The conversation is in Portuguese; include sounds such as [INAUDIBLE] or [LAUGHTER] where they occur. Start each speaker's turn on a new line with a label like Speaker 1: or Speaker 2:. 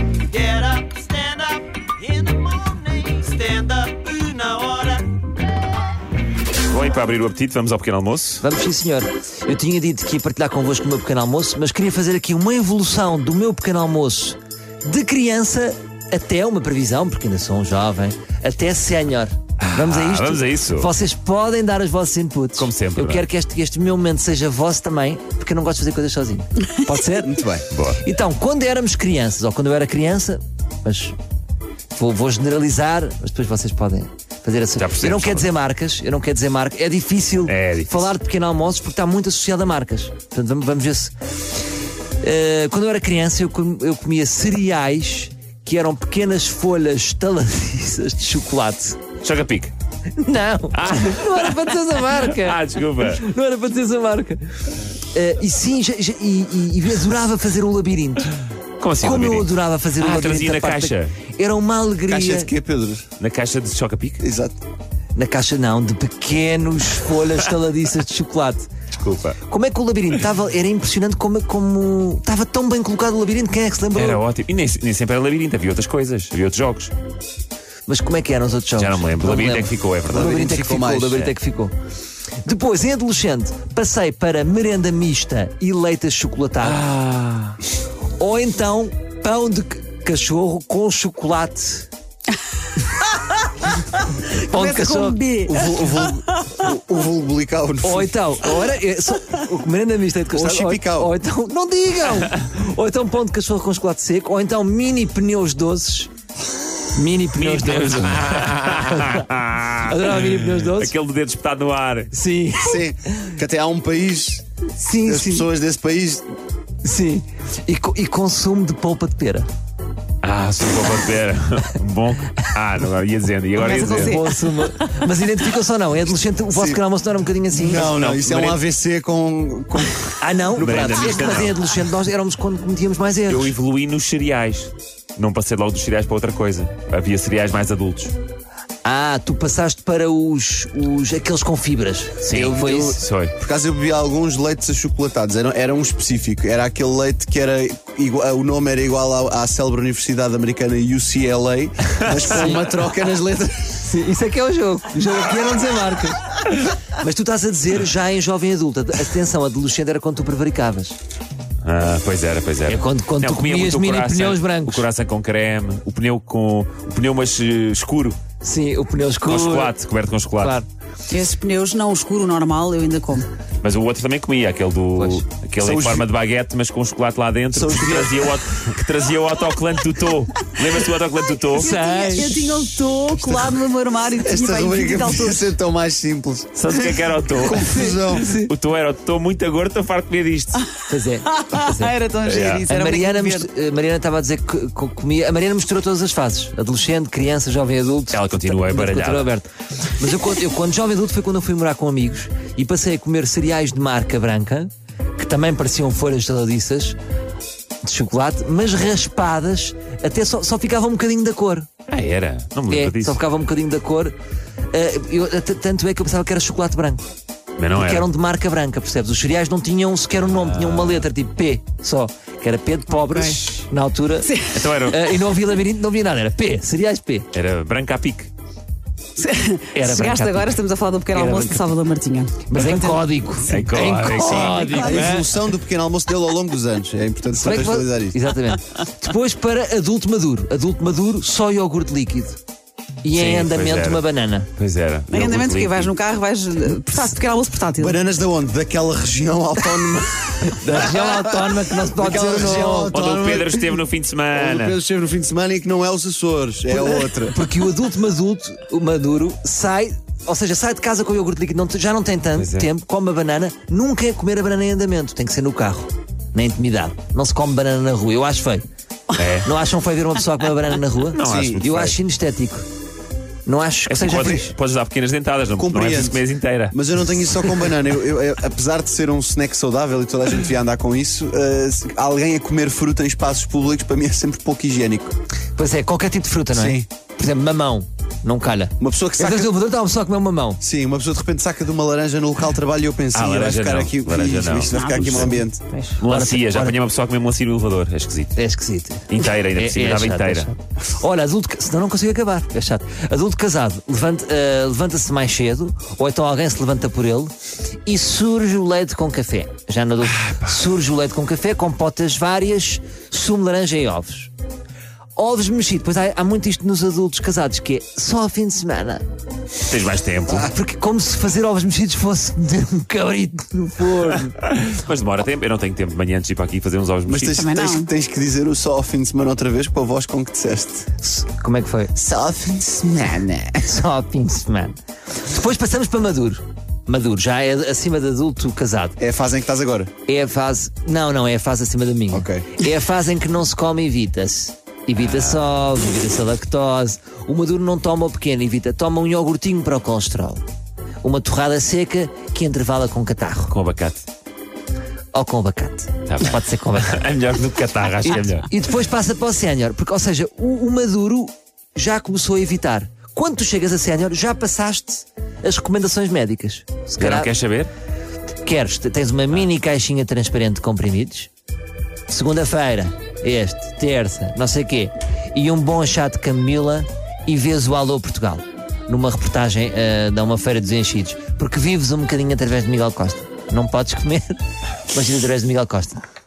Speaker 1: Get up, stand up in the morning. Stand up na hora.
Speaker 2: Bom, e para abrir o apetite, vamos ao pequeno almoço.
Speaker 3: Vamos sim, senhor. Eu tinha dito que ia partilhar convosco o meu pequeno almoço, mas queria fazer aqui uma evolução do meu pequeno almoço de criança até uma previsão, porque ainda sou um jovem, até sénior. Vamos a isto?
Speaker 2: Ah, vamos a isso.
Speaker 3: Vocês podem dar os vossos inputs.
Speaker 2: Como sempre,
Speaker 3: Eu
Speaker 2: não é?
Speaker 3: quero que este, que este meu momento seja vosso também, porque eu não gosto de fazer coisas sozinho.
Speaker 2: [LAUGHS]
Speaker 3: Pode ser? Muito bem.
Speaker 2: Boa.
Speaker 3: Então, quando éramos crianças, ou quando eu era criança, mas vou, vou generalizar, mas depois vocês podem fazer a sua.
Speaker 2: Já
Speaker 3: Eu
Speaker 2: percebo,
Speaker 3: não quero
Speaker 2: sabe?
Speaker 3: dizer marcas, eu não quero dizer marcas. É difícil,
Speaker 2: É difícil.
Speaker 3: falar de pequeno almoços porque está muito associado a marcas. Portanto, vamos, vamos ver se. Eh, quando eu era criança, eu, com- eu comia cereais que eram pequenas folhas estaladiças de chocolate. [LAUGHS]
Speaker 2: Choca pique.
Speaker 3: Não! Não era para dizer a marca!
Speaker 2: Ah, desculpa.
Speaker 3: Não era para dizer a marca! Eh, e sim, já- já- e, e- e adorava fazer o labirinto.
Speaker 2: Como assim?
Speaker 3: Como eu
Speaker 2: labirinto?
Speaker 3: adorava fazer o
Speaker 2: Ah,
Speaker 3: labirinto.
Speaker 2: trazia
Speaker 3: a
Speaker 2: na
Speaker 3: parte da-
Speaker 2: caixa.
Speaker 3: Era uma alegria.
Speaker 4: Caixa de quê, Pedro?
Speaker 2: Na caixa de choca pique?
Speaker 4: Exato.
Speaker 3: Na caixa não, de pequenos folhas estaladiças de chocolate.
Speaker 2: Desculpa.
Speaker 3: Como é que o labirinto estava? Era impressionante como, como estava tão bem colocado o labirinto. Quem é que se lembra?
Speaker 2: Era ótimo. E nem, nem sempre era labirinto, havia outras coisas, havia outros jogos.
Speaker 3: Mas como é que eram os outros jogos?
Speaker 2: Já não me lembro. O labirinto é que ficou, é
Speaker 3: O
Speaker 2: verdade.
Speaker 3: labirinto é que
Speaker 4: Ficou
Speaker 3: ficou,
Speaker 4: mais,
Speaker 3: o labirinto é que ficou. Depois, em adolescente, passei para merenda mista e leitas chocolatadas.
Speaker 2: Ah.
Speaker 3: Ou então pão de c- cachorro
Speaker 2: [LAUGHS]
Speaker 3: com chocolate. pão
Speaker 2: um
Speaker 3: de cachorro.
Speaker 4: O, vul, o, vul, o, o vulbulical. no
Speaker 3: Ou
Speaker 4: fundo.
Speaker 3: então, ou era, é, só, o merenda mista é de castelo.
Speaker 4: chipicau.
Speaker 3: Ou, ou então, não digam! ou então pão de cachorro com chocolate seco, ou então mini pneus doces. Mini pneus doces. Adorava mini pneus doces.
Speaker 2: Aquele do dedo espetado no ar.
Speaker 3: Sim,
Speaker 4: Sim, que até há um país,
Speaker 3: sim,
Speaker 4: as
Speaker 3: sim.
Speaker 4: pessoas desse país.
Speaker 3: sim. E, co- e consumo de polpa de pera.
Speaker 2: Ah, sou bom para ver. [LAUGHS] Bom. Ah, não, agora ia dizendo. E agora ia dizendo.
Speaker 3: Consumo. Mas identificam-se ou não? É adolescente, o vosso
Speaker 4: Sim.
Speaker 3: pequeno almoço não era um bocadinho assim?
Speaker 4: Não, não,
Speaker 2: não,
Speaker 4: isso é um
Speaker 2: merenda-
Speaker 4: AVC com. com
Speaker 3: Ah, não?
Speaker 2: prato.
Speaker 3: É que, mas em adolescente nós éramos quando cometíamos mais
Speaker 2: Eu
Speaker 3: erros.
Speaker 2: evoluí nos cereais. Não passei logo dos cereais para outra coisa. Havia cereais mais adultos.
Speaker 3: Ah, tu passaste para os, os aqueles com fibras.
Speaker 2: eu
Speaker 3: foi isso.
Speaker 2: Foi.
Speaker 4: por acaso eu bebi alguns leites achocolatados, era, era um específico, era aquele leite que era. igua- o nome era igual ao- à, célebre universidade americana UCLA, mas com uma troca nas letras.
Speaker 3: Sim, isso é que é o jogo. O jogo aqui é não dizer marcas. Mas tu estás a dizer já em jovem adulta. Atenção, adolescente era quando tu prevaricavas.
Speaker 2: Ah, pois era, pois era.
Speaker 3: É quando- quando tu
Speaker 2: comia
Speaker 3: comias
Speaker 2: muito o
Speaker 3: mini
Speaker 2: coração,
Speaker 3: pneus brancos.
Speaker 2: O coração com creme, o pneu com. O pneu, mas eh, escuro,
Speaker 3: Sim, o pneu escuro.
Speaker 2: com chocolate, coberto com chocolate.
Speaker 3: Claro.
Speaker 5: Esses pneus não, o escuro, o normal, eu ainda como.
Speaker 2: Mas o outro também comia, aquele do.
Speaker 3: Pois.
Speaker 2: aquele
Speaker 4: São
Speaker 2: em
Speaker 4: os-
Speaker 2: forma de baguete, mas com chocolate lá dentro, que trazia, o, aut- que trazia o autocolante do Tô. Lembra-se do autocolante do Tô?
Speaker 5: Eu tinha, eu tinha o toco lá no meu armário. Tinha
Speaker 4: Esta
Speaker 5: bem 20 e
Speaker 4: rubrica
Speaker 5: tal
Speaker 4: podia
Speaker 5: tocos.
Speaker 4: ser tão mais simples.
Speaker 2: Sabes o que é que era o Tô?
Speaker 4: Confusão.
Speaker 2: O Tô era o Tô muito agora, estou farto de comer disto.
Speaker 3: Pois [LAUGHS] é. [LAUGHS] Pois é.
Speaker 5: Ah, Era tão giro isso.
Speaker 3: A
Speaker 5: Era
Speaker 3: Mariana,
Speaker 5: brinquedo
Speaker 3: mist-
Speaker 5: verde.
Speaker 3: a Mariana estava a dizer que, que comia. A Mariana misturou todas as fases: adolescente, criança, jovem adulto.
Speaker 2: Ela continua
Speaker 3: Portanto,
Speaker 2: embaralhada.
Speaker 3: continua aberto. Mas eu, quando- eu, quando jovem adulto, foi quando eu fui morar com amigos e passei a comer cereais de marca branca, que também pareciam folhas taladiças de chocolate, mas raspadas, até só, só ficava um bocadinho da cor.
Speaker 2: Ah, era. Não me
Speaker 3: É,
Speaker 2: lembro disso.
Speaker 3: só ficava um bocadinho da cor. Ah, eu- t- tanto é que eu pensava que era chocolate branco,
Speaker 2: Mas não
Speaker 3: que
Speaker 2: era. Ah.
Speaker 3: eram de marca branca, percebes? Os cereais não tinham sequer um nome, tinham uma letra tipo P só, que era P de pobres na altura.
Speaker 2: Então era,
Speaker 3: Ah, e não havia labirinto, não havia nada, era P, cereais P.
Speaker 2: era branca a pique.
Speaker 3: Era
Speaker 5: Chegaste
Speaker 3: branca. tipo
Speaker 5: agora, estamos a falar do pequeno
Speaker 3: Era
Speaker 5: almoço de
Speaker 3: branca.
Speaker 5: Salvador Martinha.
Speaker 3: Mas é em código.
Speaker 2: É
Speaker 3: É
Speaker 2: Em código,
Speaker 3: Em
Speaker 2: sim.
Speaker 3: código.
Speaker 4: A evolução do pequeno almoço dele ao longo dos anos. É importante
Speaker 3: Como é que vai-
Speaker 4: contextualizar isto.
Speaker 3: Exatamente. Depois para adulto maduro. Adulto maduro, só iogurte líquido. E é
Speaker 2: Sim,
Speaker 3: em
Speaker 2: pois
Speaker 3: andamento
Speaker 2: era.
Speaker 3: uma banana.
Speaker 2: Pois era.
Speaker 5: Em andamento, que
Speaker 2: Líquido.
Speaker 5: vais no carro, vais. eh, Portátil, pequeno almoço portátil.
Speaker 4: Bananas da onde? Daquela região autónoma.
Speaker 3: Da região [LAUGHS] autónoma que não se pode
Speaker 4: Daquela
Speaker 3: dizer o
Speaker 4: região
Speaker 3: nome.
Speaker 2: Onde o
Speaker 4: autónoma.
Speaker 2: Pedro esteve no fim de
Speaker 4: Onde o
Speaker 2: semana.
Speaker 4: Pedro esteve no fim de semana e que não é os Açores, é
Speaker 2: [LAUGHS]
Speaker 4: a outra.
Speaker 3: Porque o adulto maduro, o maduro sai, ou seja, sai de casa com iogurte líquido, não te- já não tem
Speaker 2: Pois
Speaker 3: tanto
Speaker 2: é.
Speaker 3: tempo, come a banana, nunca é comer a banana em andamento, tem que ser no carro, na intimidade. Não se come banana na rua, eu acho feio.
Speaker 2: É.
Speaker 3: Não acham feio ver uma pessoa a comer banana na rua?
Speaker 2: Não acho muito
Speaker 3: Eu
Speaker 2: feio.
Speaker 3: acho inestético. Não acho
Speaker 2: É
Speaker 3: que
Speaker 2: assim,
Speaker 3: seja
Speaker 2: podes,
Speaker 3: fixe.
Speaker 2: podes dar pequenas dentadas, não, não é
Speaker 4: Compreendo.
Speaker 2: preciso comer inteira.
Speaker 4: Mas eu não tenho isso só com banana. Eu- eu- eu- apesar de ser um snack saudável e toda a gente devia andar com isso, eh, se- alguém a comer fruta em espaços públicos para mim é sempre pouco higiênico.
Speaker 3: Pois é, qualquer tipo de fruta, não é?
Speaker 4: Sim.
Speaker 3: Por exemplo, mamão. não calha.
Speaker 4: Uma pessoa que
Speaker 2: Então
Speaker 4: saca-
Speaker 3: Entras no elevador, está uma pessoa a comer um uma mão.
Speaker 4: Sim, uma pessoa de repente saca de uma laranja no local de trabalho e eu penso,
Speaker 2: Ah,
Speaker 4: "Ih, vai
Speaker 2: laranja
Speaker 4: ficar
Speaker 2: não,
Speaker 4: aqui,
Speaker 2: laranja
Speaker 4: isto, isto vai
Speaker 2: não.
Speaker 4: ficar aqui um ambiente.
Speaker 2: Melancia, já
Speaker 3: Ora,
Speaker 2: apanhei uma pessoa a comer melancia no elevador. É esquisito.
Speaker 3: É esquisito. É,
Speaker 2: Inteira,
Speaker 4: É,
Speaker 2: ainda por cima, dava
Speaker 3: chato,
Speaker 2: inteira.
Speaker 3: chato. Olha, adulto, ca- senão não consigo acabar. É chato. Adulto casado levanta, eh, levanta-se mais cedo, ou então alguém se levanta por ele, e surge o leite com café. Já no adulto.
Speaker 4: Ah,
Speaker 3: surge o leite com café, compotas várias, sumo de laranja e ovos. Ovos mexidos. Pois há, há muito isto nos adultos casados, que é só ao fim de semana.
Speaker 2: Tens mais tempo.
Speaker 4: Ah.
Speaker 3: Porque como se fazer ovos mexidos fosse [LAUGHS] meter um cabrito no forno.
Speaker 2: Mas demora tempo. Eu não tenho tempo de manhã antes de ir para aqui fazer uns ovos
Speaker 4: Mas
Speaker 2: mexidos.
Speaker 4: tens,
Speaker 5: Também
Speaker 4: tens-
Speaker 5: não.
Speaker 4: tens que dizer o só ao fim de semana outra vez com a voz com que disseste.
Speaker 3: Como é que foi?
Speaker 4: Só ao fim de semana.
Speaker 3: [LAUGHS] Só ao fim de semana. Depois passamos para maduro. Maduro, já é acima de adulto casado.
Speaker 4: É a fase em que estás agora.
Speaker 3: É a fase. Não, não, é a fase acima da minha.
Speaker 4: Ok.
Speaker 3: É a fase em que não se come, evita-se. Evita-se
Speaker 2: Ah.
Speaker 3: ovos, evita-se a lactose. O maduro não toma o pequeno, evita. Toma um iogurtinho para o colesterol. Uma torrada seca que intervala com catarro.
Speaker 2: Com abacate.
Speaker 3: Ou com abacate.
Speaker 2: Tá bem.
Speaker 3: Pode ser com abacate.
Speaker 2: É melhor do que catarro, acho que é melhor.
Speaker 3: E depois passa para o sénior, porque, ou seja, o, o maduro já começou a evitar. Quando tu chegas a sénior, já passaste as recomendações médicas. Se
Speaker 2: Já não queres [LAUGHS] Ah. saber?
Speaker 3: queres, te- tens uma mini caixinha transparente de comprimidos. Segunda-feira, este, terça, não sei quê. E um bom chá de camomila e vês o Alô Portugal. Numa reportagem ah, de uma feira dos enchidos. Porque vives um bocadinho através de Miguel Costa. Não podes comer, [LAUGHS] mas vives através de Miguel Costa.